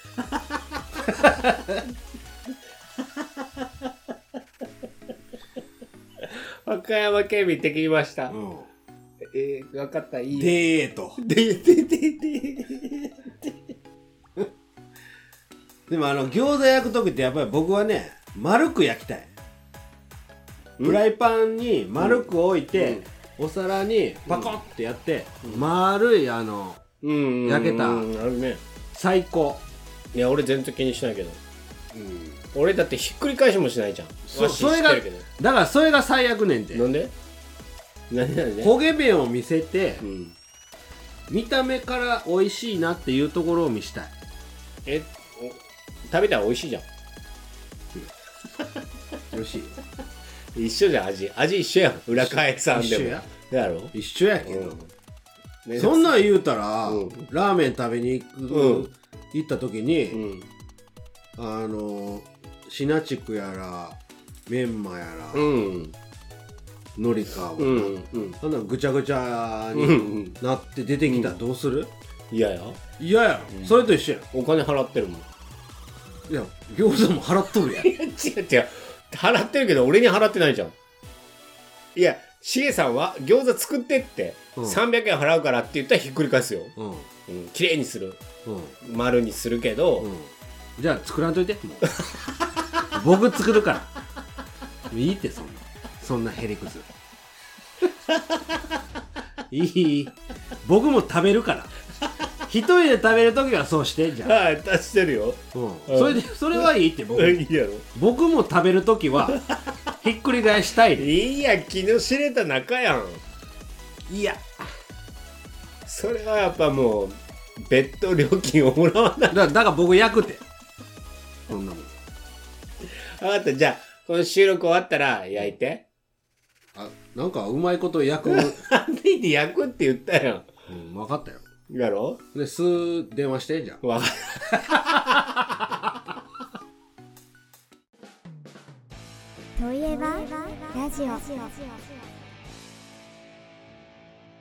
和歌山県民敵いました、うんえー、分かったいいよでーとでででででもあの餃子焼く時ってやっぱり僕はね丸く焼きたいうんフライパンに丸く置いて、お皿にパコってやって、丸いあのうん焼けたうんあるね最高いや俺全然気にしないけど俺だってひっくり返しもしないじゃんそわしそれが知ってるだからそれが最悪ねんけてどなんでなんでなんで焦げ目を見せてうん見た目から美味しいなっていうところを見したいえお食べたら美味しいじゃん美味しい一緒じゃん味味一緒やん裏返さんでも一緒やだろ一緒やけど、ねそんなん言うたら、うんラーメン食べに行く、うん行った時に、うんあのシナチクやらメンマやうら、んのりかを、うんうんあんなんぐちゃぐちゃうんうにんなって出てきたらどうする嫌や嫌ややろ、それと一緒やお金払ってるもんんいや餃子も払っとるやん違う違う払ってるけど俺に払ってないじゃんいやしげさんは餃子作ってって、うん300円払うからって言ったらひっくり返すよ、うんうんうん、綺麗にする丸にするけうど、んじゃあ作らんといてもう 僕作るからいいってそんなそんなへりくずいい僕も食べるから一人で食べる時はそうしてじゃあ、はい足してるようん、うんそれでそれはいいって僕 いいやろ僕も食べる時はひっくり返したいでいいや気の知れた仲やんいやそれはやっぱもう別途料金をもらわないだだから僕焼くてそんなもん分かったじゃあこの収録終わったら焼いてあなんかうまいこと焼く、うなんでで焼くって言ったやんん、分かったよやろで、すー、電話して、じゃあ。わかといえばラジオ